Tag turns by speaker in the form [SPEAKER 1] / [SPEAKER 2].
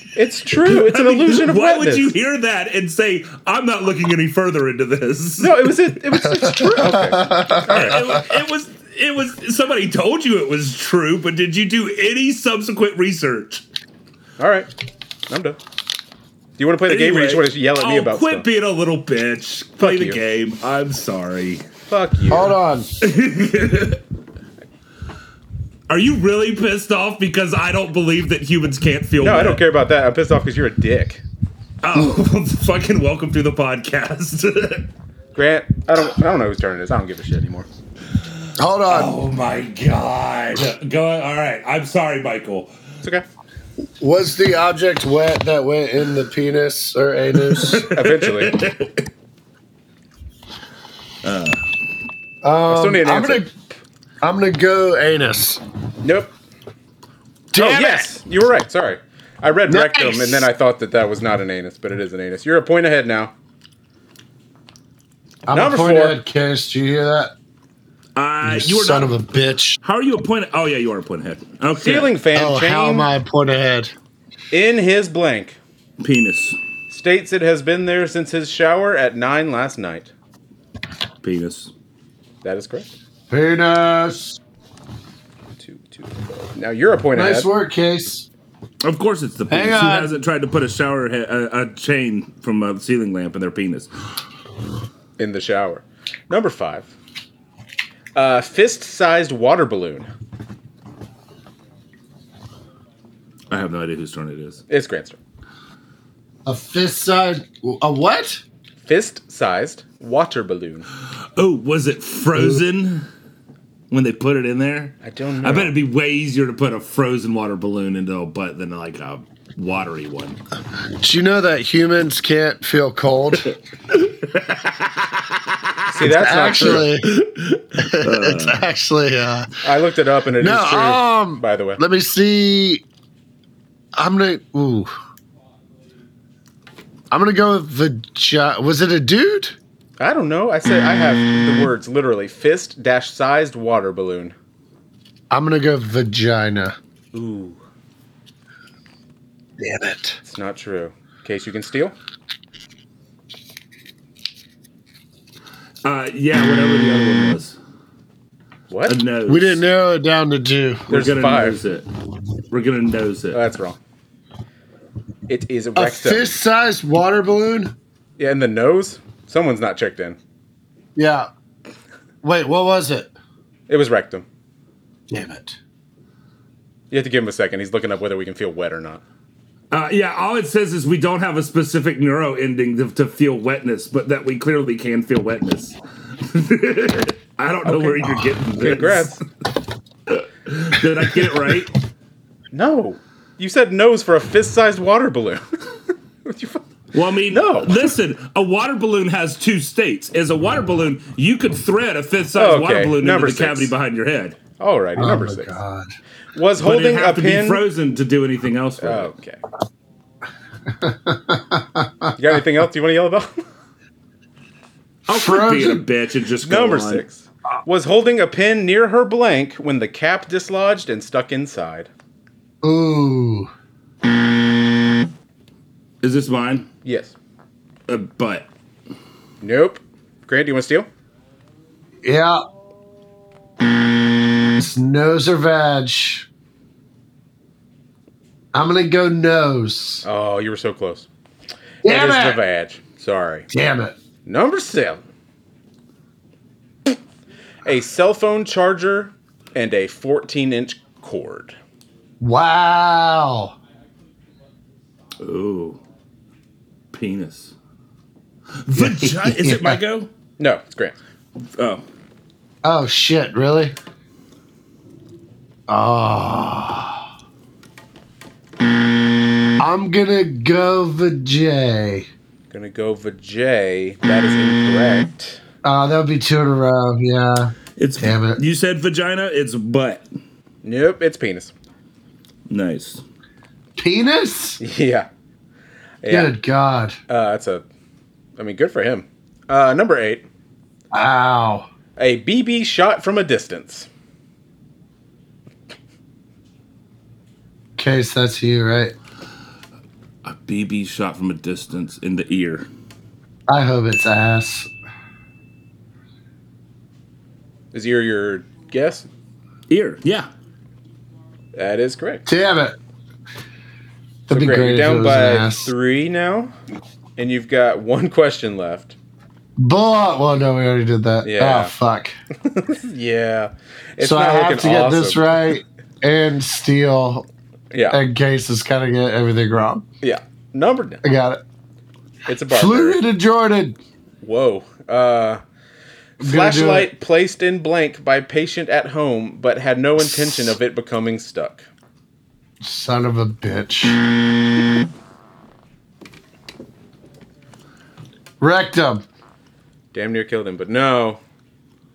[SPEAKER 1] It's true. It's an illusion of
[SPEAKER 2] Why
[SPEAKER 1] wetness.
[SPEAKER 2] would you hear that and say, "I'm not looking any further into this"?
[SPEAKER 1] no, it was a, it was it's true. Okay.
[SPEAKER 2] it, it was. It was somebody told you it was true, but did you do any subsequent research?
[SPEAKER 1] All right. I'm done. Do you want to play the game or you just
[SPEAKER 2] Anyway,
[SPEAKER 1] want to yell at me
[SPEAKER 2] oh,
[SPEAKER 1] about
[SPEAKER 2] quit
[SPEAKER 1] stuff?
[SPEAKER 2] being a little bitch. Play the
[SPEAKER 1] you.
[SPEAKER 2] game. I'm sorry.
[SPEAKER 1] Fuck you.
[SPEAKER 3] Hold on.
[SPEAKER 2] Are you really pissed off because I don't believe that humans can't feel?
[SPEAKER 1] No,
[SPEAKER 2] wet?
[SPEAKER 1] I don't care about that. I'm pissed off because you're a dick.
[SPEAKER 2] Oh, fucking welcome to the podcast.
[SPEAKER 1] Grant, I don't I don't know whose turn it is. I don't give a shit anymore.
[SPEAKER 3] Hold on.
[SPEAKER 2] oh my god. Go all right. I'm sorry, Michael.
[SPEAKER 1] It's okay.
[SPEAKER 3] Was the object wet that went in the penis or anus?
[SPEAKER 1] Eventually.
[SPEAKER 3] Um,
[SPEAKER 1] still need an
[SPEAKER 3] I'm
[SPEAKER 1] answer.
[SPEAKER 3] gonna I'm gonna go anus.
[SPEAKER 1] nope.
[SPEAKER 3] Damn
[SPEAKER 1] oh,
[SPEAKER 3] it.
[SPEAKER 1] yes. You were right. Sorry. I read rectum and then I thought that that was not an anus, but it is an anus. You're a point ahead now.
[SPEAKER 3] I'm
[SPEAKER 1] Number
[SPEAKER 3] a point
[SPEAKER 1] four.
[SPEAKER 3] ahead, Case. Do you hear that?
[SPEAKER 2] Uh, you
[SPEAKER 3] you
[SPEAKER 2] are
[SPEAKER 3] son
[SPEAKER 2] not,
[SPEAKER 3] of a bitch.
[SPEAKER 2] How are you a point? Oh yeah, you are a point ahead. Okay.
[SPEAKER 1] Ceiling fan
[SPEAKER 3] Oh,
[SPEAKER 1] chain
[SPEAKER 3] how am I a point ahead?
[SPEAKER 1] in his blank
[SPEAKER 2] penis,
[SPEAKER 1] states it has been there since his shower at nine last night.
[SPEAKER 2] penis.
[SPEAKER 1] That is correct.
[SPEAKER 3] Penis.
[SPEAKER 1] Two, two. Now you're a point
[SPEAKER 3] Nice
[SPEAKER 1] ahead.
[SPEAKER 3] work, Case.
[SPEAKER 2] Of course, it's the penis.
[SPEAKER 3] Hang
[SPEAKER 2] Who
[SPEAKER 3] on.
[SPEAKER 2] hasn't tried to put a shower he- a, a chain from a ceiling lamp in their penis?
[SPEAKER 1] in the shower. Number five, uh, fist-sized water balloon.
[SPEAKER 2] I have no idea whose turn it is.
[SPEAKER 1] It's Grant's turn.
[SPEAKER 3] A fist side. A what?
[SPEAKER 1] Fist-sized water balloon.
[SPEAKER 2] Oh, was it frozen when they put it in there?
[SPEAKER 1] I don't know.
[SPEAKER 2] I bet it'd be way easier to put a frozen water balloon into a butt than like a watery one.
[SPEAKER 3] Do you know that humans can't feel cold?
[SPEAKER 1] See, that's not
[SPEAKER 3] actually, it's actually. Uh,
[SPEAKER 1] true. I looked it up, and it is
[SPEAKER 3] No,
[SPEAKER 1] true.
[SPEAKER 3] um,
[SPEAKER 1] by the way,
[SPEAKER 3] let me see. I'm gonna. Ooh. I'm gonna go with vagina. Was it a dude?
[SPEAKER 1] I don't know. I said I have the words literally: fist-sized water balloon.
[SPEAKER 3] I'm gonna go vagina.
[SPEAKER 1] Ooh,
[SPEAKER 3] Damn it.
[SPEAKER 1] it's not true. Case you can steal.
[SPEAKER 2] Uh, yeah, whatever the other one was.
[SPEAKER 1] What?
[SPEAKER 2] A nose.
[SPEAKER 3] We didn't narrow it down to two.
[SPEAKER 2] We're
[SPEAKER 1] There's
[SPEAKER 2] gonna
[SPEAKER 1] five.
[SPEAKER 2] nose it. We're gonna nose it.
[SPEAKER 1] Oh, that's wrong. It is
[SPEAKER 3] A
[SPEAKER 1] rectum.
[SPEAKER 3] fist sized water balloon?
[SPEAKER 1] Yeah, and the nose. Someone's not checked in.
[SPEAKER 3] Yeah. Wait, what was it?
[SPEAKER 1] It was rectum.
[SPEAKER 3] Damn it.
[SPEAKER 1] You have to give him a second. He's looking up whether we can feel wet or not.
[SPEAKER 2] Uh, yeah, all it says is we don't have a specific neuro ending to, to feel wetness, but that we clearly can feel wetness. I don't know where you're getting
[SPEAKER 1] Congrats.
[SPEAKER 2] this. Did I get it right?
[SPEAKER 1] No. You said nose for a fist-sized water balloon. What you fu-
[SPEAKER 2] Well, I mean,
[SPEAKER 1] No.
[SPEAKER 2] Listen, a water balloon has two states. As a water balloon, you could thread a fifth-size
[SPEAKER 1] Okay,
[SPEAKER 2] water balloon into
[SPEAKER 1] number
[SPEAKER 2] the
[SPEAKER 1] six.
[SPEAKER 2] cavity behind your head,
[SPEAKER 1] Alrighty,
[SPEAKER 3] Oh
[SPEAKER 1] number
[SPEAKER 3] my
[SPEAKER 1] six.
[SPEAKER 3] god.
[SPEAKER 1] Was
[SPEAKER 2] but it'd
[SPEAKER 1] holding a
[SPEAKER 2] have to be
[SPEAKER 1] pin. Oh.
[SPEAKER 2] frozen to do anything else. With it.
[SPEAKER 1] okay. you got anything else you want to yell about?
[SPEAKER 2] I'll quit being a
[SPEAKER 3] Frozen-
[SPEAKER 2] bitch and just go
[SPEAKER 1] number
[SPEAKER 2] on.
[SPEAKER 1] six. Was holding a pin near her blank when the cap dislodged and stuck inside.
[SPEAKER 3] Ooh.
[SPEAKER 2] Is this mine?
[SPEAKER 1] Yes.
[SPEAKER 2] A butt.
[SPEAKER 1] Nope. Grant, do you want to steal?
[SPEAKER 3] Yeah. It's nose or vag. I'm gonna go nose.
[SPEAKER 1] Oh, you were so close.
[SPEAKER 3] Damn
[SPEAKER 1] it is
[SPEAKER 3] it!
[SPEAKER 1] the badge. Sorry.
[SPEAKER 3] Damn it!
[SPEAKER 1] Number seven. A cell phone charger and a 14 inch cord.
[SPEAKER 3] Wow.
[SPEAKER 2] Ooh. Penis. Vagina. Is it my go?
[SPEAKER 1] No, it's Grant.
[SPEAKER 2] Oh.
[SPEAKER 3] Oh shit! Really? Oh. I'm gonna go Vijay.
[SPEAKER 1] Gonna go Vijay. That is incorrect.
[SPEAKER 3] Oh, that would be two in a row. Yeah.
[SPEAKER 2] It's
[SPEAKER 3] Damn it.
[SPEAKER 2] you said vagina, it's butt.
[SPEAKER 1] Nope, it's penis.
[SPEAKER 2] Nice.
[SPEAKER 3] Penis?
[SPEAKER 1] Yeah. Yeah.
[SPEAKER 3] Good God.
[SPEAKER 1] Uh, that's a. I mean, good for him. Uh, number eight.
[SPEAKER 3] Ow.
[SPEAKER 1] A BB shot from a distance.
[SPEAKER 3] Case, that's you, right?
[SPEAKER 2] A BB shot from a distance in the ear.
[SPEAKER 3] I hope it's ass.
[SPEAKER 1] Is your your guess?
[SPEAKER 2] Ear, yeah.
[SPEAKER 1] That is correct.
[SPEAKER 3] Damn it. That'd be
[SPEAKER 1] Great.
[SPEAKER 3] great.
[SPEAKER 1] You're
[SPEAKER 3] if it
[SPEAKER 1] down
[SPEAKER 3] was an
[SPEAKER 1] by
[SPEAKER 3] ass.
[SPEAKER 1] three now, and you've got one question left.
[SPEAKER 3] Bull. Well, no, we already did that.
[SPEAKER 1] Yeah.
[SPEAKER 3] Oh, fuck.
[SPEAKER 1] Yeah, it's
[SPEAKER 3] so I
[SPEAKER 1] not
[SPEAKER 3] have
[SPEAKER 1] looking
[SPEAKER 3] to get this
[SPEAKER 1] awesome.
[SPEAKER 3] right and steal.
[SPEAKER 1] Yeah,
[SPEAKER 3] And Case is kind of get everything wrong.
[SPEAKER 1] yeah. Number nine.
[SPEAKER 3] I got it.
[SPEAKER 1] It's a barber.
[SPEAKER 3] Flew into Jordan.
[SPEAKER 1] Whoa. Uh,
[SPEAKER 3] I'm gonna do it.
[SPEAKER 1] flashlight placed in blank by patient at home, but had no intention of it becoming stuck.
[SPEAKER 3] Son of a bitch. Rectum.
[SPEAKER 1] Damn near killed him, but no,